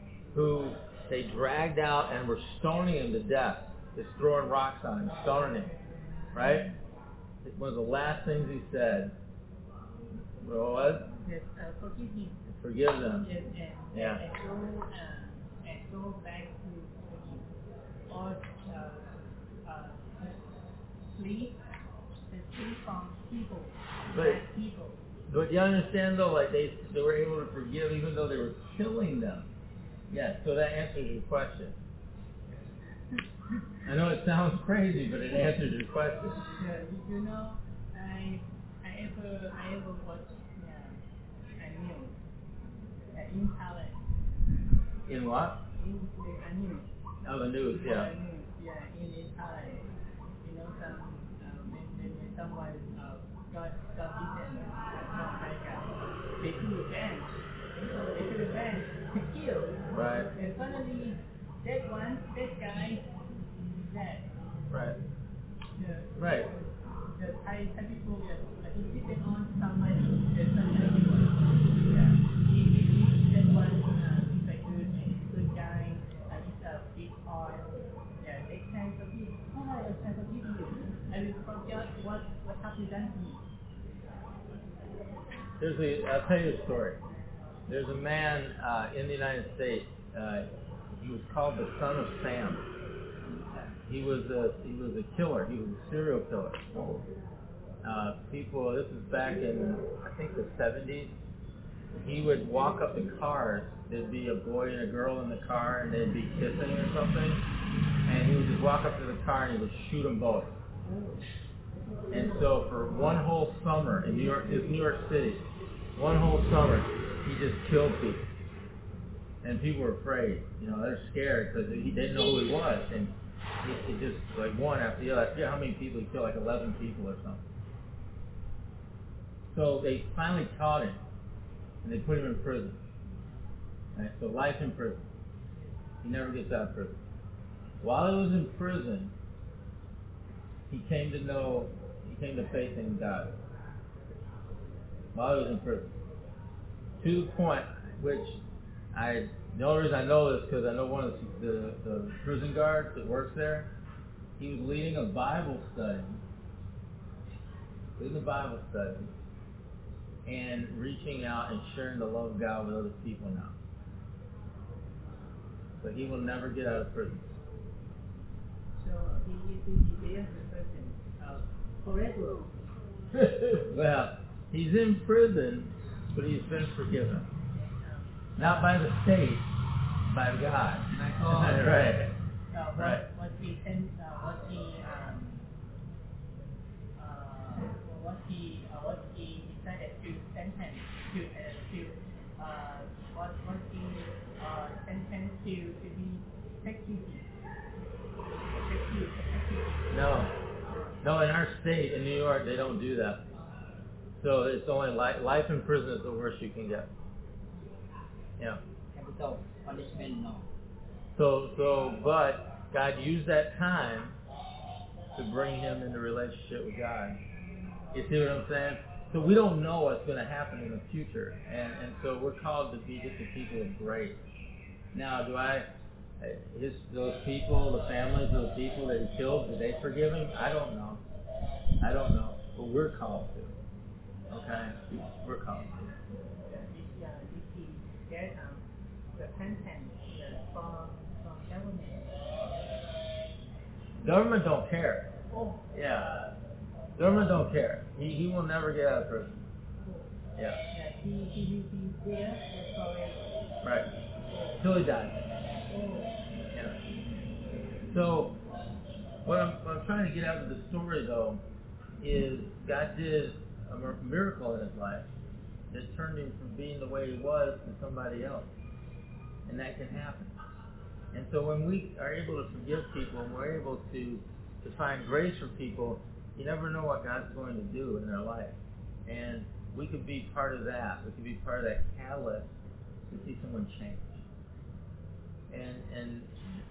who they dragged out and were stoning him to death, just throwing rocks on him, stoning him. Right? One of the last things he said was, Yes, uh, forgive him. forgive them. Yes, and, Yeah. and go uh, and go back to forgive. Or uh, uh, flee, flee from people, But- people. But you understand though, like they they were able to forgive even though they were killing them. Yes, so that answers your question. I know it sounds crazy, but it answers your question. Yeah, you, know, I I ever I ever watched uh, a news uh, in Thailand. In what? In the news. Oh, the news, yeah. yeah, in, in Thailand. You know, some uh, when, when, when someone uh, got got beaten from like uh, they do a ban, they a ban to kill. Right, And suddenly that one that guy dead. right, The, right. the Thai, Thai people that uh, insisted on somebody, I will forget what, what you done to me. There's a, I'll tell you a story. There's a man uh, in the United States. Uh, he was called the Son of Sam. He was a he was a killer. He was a serial killer. Uh, people, this is back in I think the 70s. He would walk up to cars. There'd be a boy and a girl in the car, and they'd be kissing or something. And he would just walk up to the car and he would shoot them both. And so for one whole summer in New York, this New York City, one whole summer, he just killed people. And people were afraid. You know, they're scared because he didn't know who he was. And he, he just, like one after the other. I forget how many people he killed, like 11 people or something. So they finally caught him. And they put him in prison. Right, so life in prison. He never gets out of prison. While he was in prison, he came to know, he came to faith in God. While he was in prison. To the point which I, the only reason I know this because I know one of the, the, the prison guards that works there, he was leading a Bible study, leading a Bible study, and reaching out and sharing the love of God with other people now. But he will never get out of prison. So he, is the person uh, forever. well, he's in prison, but he's been forgiven. Not by the state, by God. My God. right. Uh, what, Right. what he sent, uh, what he, um, uh, what he, uh, what he decided to sentence to, uh, to, uh, what, what he, uh, sentenced to, be executed. Execute, execute. No. No, in our state, in New York, they don't do that. So it's only life, life in prison is the worst you can get. Yeah. capital punishment no. So, so, but God used that time to bring him into relationship with God. You see what I'm saying? So we don't know what's going to happen in the future, and and so we're called to be just a people of grace. Now, do I? His those people, the families of the people that he killed, did they forgive him? I don't know. I don't know, but we're called to. Okay, we're called to. This, this he, get, repentance from, from government. Don't care. Oh, Yeah. Government don't care. He he will never get out of prison. Yeah. yeah, he, he will be there forever. Right. Till he dies. Yeah. So what I'm what I'm trying to get out of the story though is God did a miracle in his life that turned him from being the way he was to somebody else. And that can happen. And so when we are able to forgive people and we're able to to find grace for people, you never know what God's going to do in their life. And we could be part of that. We could be part of that catalyst to see someone change. And and